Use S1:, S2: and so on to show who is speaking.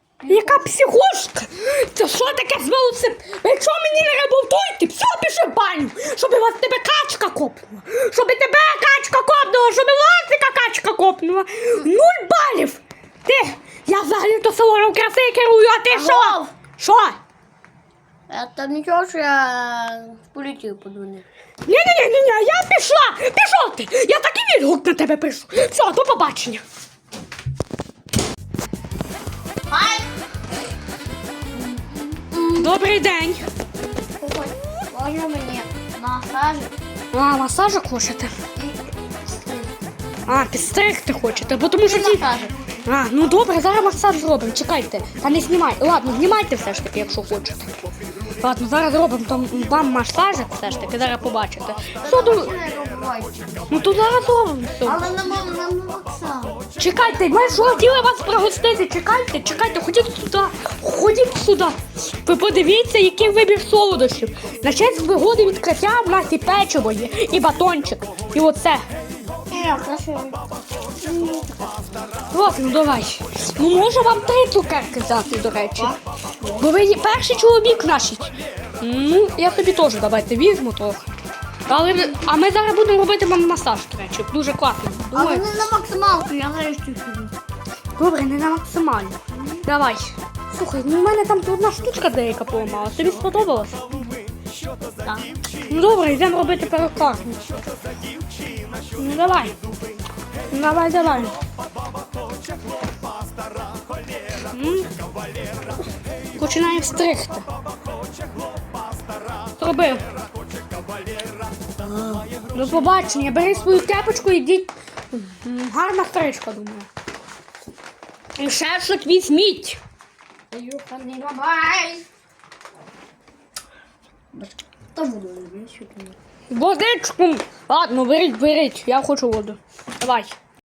S1: Яка психушка? Це що таке з волосим? Ви що мені не ребовтуєте? Все, пішли в баню, щоб вас тебе качка копнула. Щоб тебе качка копнула, щоб власника качка копнула. Нуль балів. Ти, я взагалі то салоном краси керую, а ти що? Що?
S2: Це нічого, що я в поліцію подзвонив.
S1: Ні-ні-ні, я пішла. Пішов ти. Я такий відгук на тебе пишу. Все, до побачення. Добрий день.
S2: Можна мені масаж
S1: А, масажик хочете? А, підстригти хочете, бо тому що ті... А, ну добре, зараз масаж зробимо. Чекайте. Та не знімай. Ладно, знімайте все ж таки, якщо хочете. Ладно, зараз зробимо там вам масажик все ж таки, зараз побачите. Що. Ну зараз все.
S2: Але на мам на Макса.
S1: Чекайте, ми ж хотіли вас пригостити. Чекайте, чекайте, ходіть сюди. Ходіть сюди. Ви подивіться, який вибір солодощів. На честь вигоди відкриття в нас і печиво є, і батончик, і оце.
S2: Е, краще.
S1: Ладно, давай. Ну можу вам три цукерки взяти, до речі. Бо ви є перший чоловік наш. Ну, я тобі теж давайте візьму трохи. Але а ми зараз будемо робити вам масаж, до речі. Дуже класно.
S2: Але не на максималку, я нарешті собі.
S1: Добре, не на максимально. Давай. Слухай, ну в мене там одна штучка деяка поламала. Тобі сподобалось?
S2: Так.
S1: Ну добре, йдемо робити перукарню. Ну давай. Ну, Давай, давай. М? Починаємо стригти. Зробив. До побачення. Бери свою кепочку і йдіть. Гарна стрижка, думаю. І ще щось візьміть.
S2: Та воду що.
S1: Водичку. Ладно, беріть, беріть. Я хочу воду. Давай.